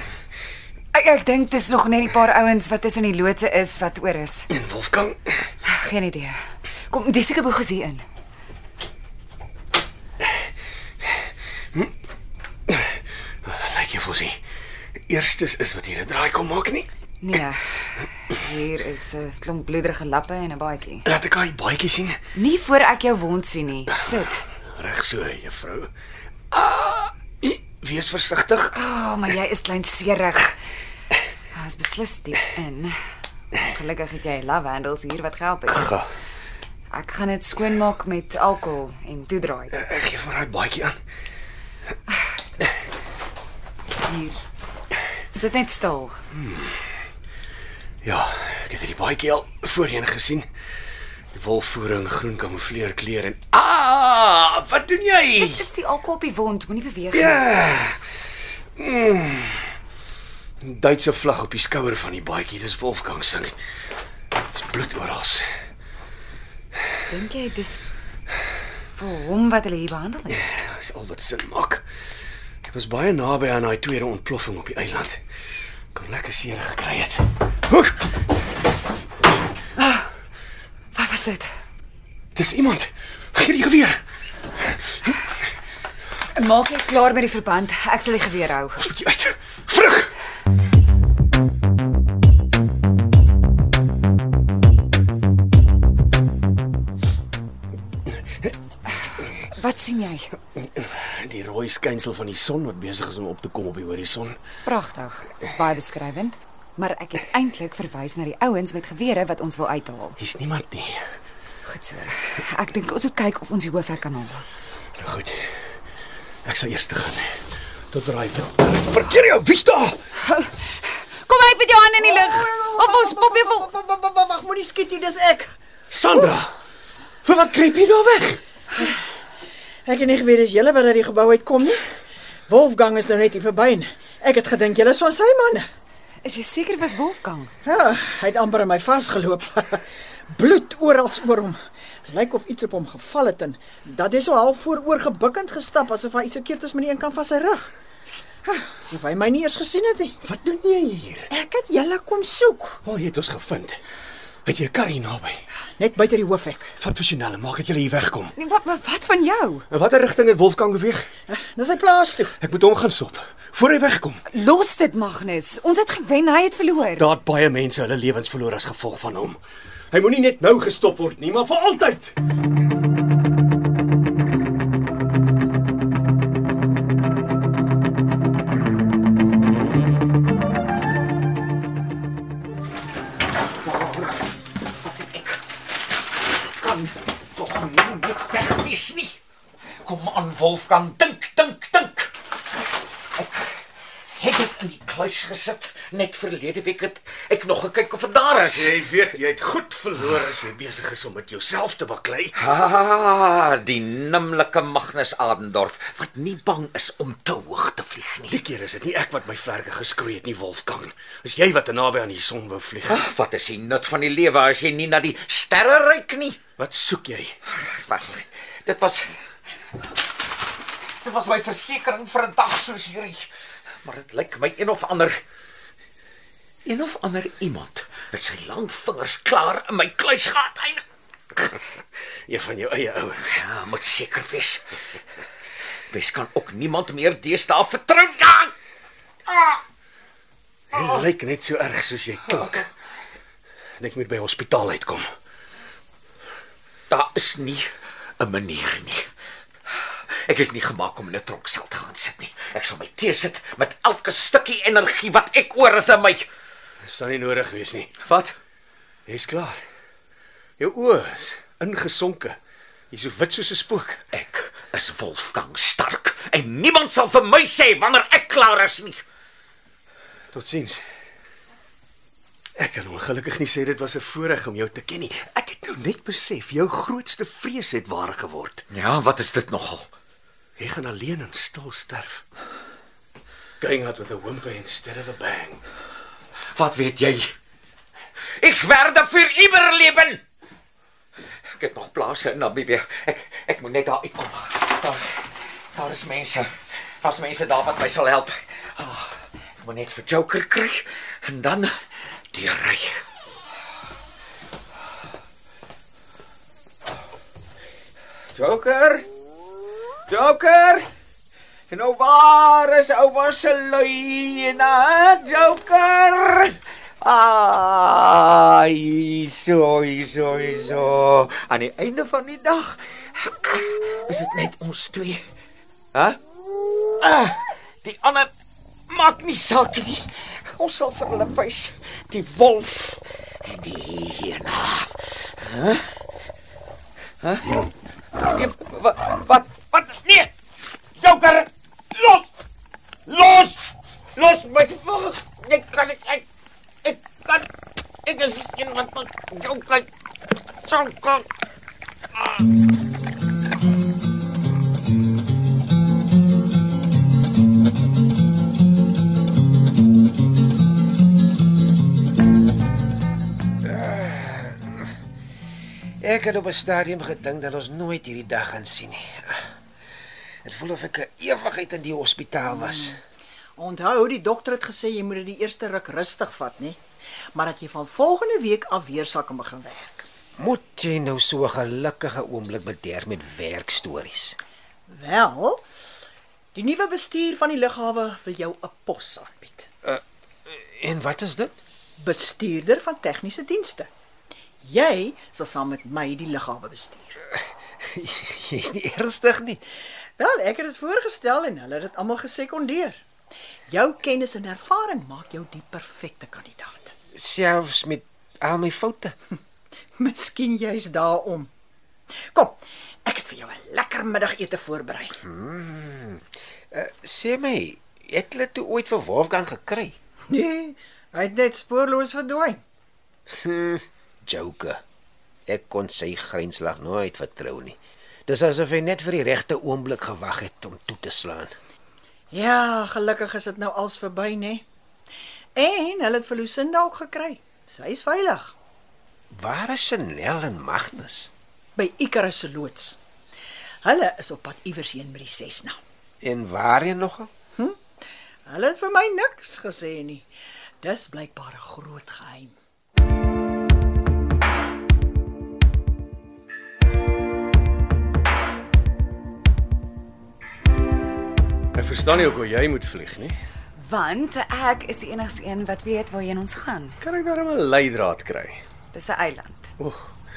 Ek ek dink dis nog net die paar ouens wat tussen die loodse is wat oor is. En Wolfgang, Geen idee. Kom, die sieke boeg is hier in. lyk jy vir sy. Eerstes is wat hier 'n draai kom maak nie. Nee. Hier is 'n klomp bloederige lappe en 'n baadjie. Laat ek hy baadjie sien. Nie voor ek jou wond sien nie. Sit. Reg so, juffrou. Ah, i- wees versigtig. O, oh, maar jy is klein seerig. Ons beslis diep in. Gelukkig het jy lavendels hier wat help het. Ga. Ek gaan dit skoonmaak met alkohol en toedraai. Ek gee vir daai baadjie aan. Hier. Sit net stil. Ja, ek het hierdie baadjie al voorheen gesien. Die wolfvoering, groen kamoufleer kleer en ah, wat doen jy? Dit is die alkohol op die wond, moenie beweeg nie. Ja. Mm. Duitse vlag op die skouer van die baadjie, dis Wolfgang se. Dis bloed oral. Dink jy dis vir hom wat hulle hier behandel het? Dis al wat sin maak. Ek Was baie naby aan daai tweede ontploffing op die eiland. Kon lekker seer gekry het. Hoek, Wat was dit? dis iemand. Gee die geweer. Maak net klaar met die verband. Ek sal die geweer hou. Ons moet hier uit. Vrug. Wat sien jy? Die rooi skynsel van die son wat besig is om op te kom op die horison. Pragtig. Dit's baie beskrywend. Maar ek het eintlik verwys na die ouens met gewere wat ons wil uithaal. Hier's niemand nie. Goed so. Ek dink ons moet kyk of ons die hoofhek kan haal. Nou goed. Ek sal eers te gaan. Tot raai vir. Parkeer jou, wie's daar? Kom uit met jou hande in die lug. Of ons pop jou vol. Wag, moenie skiet nie, dis ek. Sandra. Vir wat kruip jy daar weg? Ek het nie geweet dis julle wat uit die gebou uitkom nie. Wolfgang is nou net hier verby en ek het gedink julle is van sy manne. Is jy seker was Wolfgang? Ja, hy het amper aan my vasgeloop. Bloed oral oor hom. Lyk of iets op hom geval het en dat hy so half vooroor gebukkend gestap asof hy iets verkeerd is met die een kant van sy rug. Ha, Asof hy my nie eers gesien het nie. Wat doen jy hier? Ek het julle kom soek, Wel, jy het ons gevind. Het jy 'n kar hier naby? net buite die hoofhek. Vat vir Chanel, maak dat jy hier wegkom. Nee, wat wat wat van jou? In watter rigting het Wolfgang beweeg? Dis hy plaas toe. Ek moet hom gaan stop voor hy wegkom. Los dit Magnus. Ons het gewen, hy het verloor. Daar het baie mense hulle lewens verloor as gevolg van hom. Hy moenie net nou gestop word nie, maar vir altyd. kan tog nie net wegwees nie. Kom aan Wolfgang, dink, dink, dink. Ek het dit in die kluis gesit. Net verlede week het ek nog gekyk of dit daar is. weet jy het goed verloor as jy besig is om met jouself te baklei. Ah, die nimmerlike Magnus Adendorf wat nie bang is om te hoog te vlieg nie. Die keer is dit nie ek wat my vlerke geskroei het nie, Wolfgang. Dis jy wat te naby aan die son wou vlieg. Ag, Ah, wat is die nut van die lewe as jy nie na die sterre reik nie? Wat soek jy? Wag. Dit was Dit was my versekering vir 'n dag soos hierdie. Maar dit lyk my een of ander een of ander iemand met sy lang vingers klaar in my kluis gehad eindig. Een van jou eie ouens. Ja, moet seker wees. Mens kan ook niemand meer deesdae vertrou nie. Jy lyk net so erg soos jy klink. Dink jy moet by hospitaal uitkom. Daar is nie 'n manier nie. Ek is nie gemaak om in 'n tronksel te gaan sit nie. Ek sal my tee sit met elke stukkie energie wat ek oor het in my. Dis dan nie nodig wees nie. Wat? Jy's klaar. Jou oë is ingesonke. Jy's so wit soos 'n spook. Ek is Wolfgang Stark en niemand sal vir my sê wanneer ek klaar is nie. Totsiens. Ek kan ongelukkig nie sê dit was 'n voorreg om jou te ken nie. Ek het nou net besef jou grootste vrees het waar geword. Ja, wat is dit nogal? Jy gaan alleen en stil sterf. Going out with a whimper instead of a bang. Wat weet jy? Ek werde vir immer lewen. Ek het nog plase in Namibië. Ek ek moet net daar uitkom. Daar daar is mense. Daar's mense daar wat my sal help. Ag, ek Ah, moet net vir Joker kry en dan die ry. Joker? Joker? En nou waar is ouma se luina, Joker? Ah, so, so, so. Aan die einde van die dag is dit net ons twee. Hæ? Huh? Ah, die ander maak nie saak nie. Ons sal vir hulle wys die wolf en die hyena. Hæ? Huh? Hæ? Huh? Wat wat wat nee. Joker, los! Los! Los my vog. Ek kan ek ek, ek kan ek is in wat tot Joker. Joker. Ek het op 'n stadium gedink dat ons nooit hierdie dag gaan sien nie. Dit voel of ek 'n ewigheid in die hospitaal was. Onthou, die dokter het gesê jy moet dit die eerste ruk rustig vat, nê? Maar dat jy van volgende week af weer sal kan begin werk. Moet jy nou so 'n gelukkige oomblik bederf met werkstories? Wel, die nuwe bestuur van die lughawe wil jou 'n pos aanbied. En wat is dit? Bestuurder van tegniese dienste. Jy sal saam met my die lughawe bestuur. Jy's nie ernstig nie. Wel, ek het dit voorgestel en hulle het dit almal gesekondeer. Jou kennis en ervaring maak jou die perfekte kandidaat. Selfs met al my foute. Miskien jy's daarom. Kom, ek het vir jou 'n lekker middagete voorberei. Sê my, het hulle toe ooit vir Wolfgang gekry? Nee, hy het net spoorloos verdwyn. Joker. Hmm, Ek kon sy grynslag nooit vertrou nie. Dis asof hy net vir die regte oomblik gewag het om toe te slaan. Ja, gelukkig is dit nou als verby, nê. En hulle het vir Lucinda ook gekry. Sy is veilig Waar is Chanel en Magnus? by Icarus se loods. Hulle is op pad iewers heen met die Cessna. En waarheen nogal? Hulle het vir my niks gesê nie. Dis blykbaar 'n groot geheim. Ek verstaan nie hoekom jy moet vlieg nie. Want ek is die enigste een wat weet waarheen ons gaan. Kan ek darem 'n leidraad kry? Dis 'n eiland. Oeg.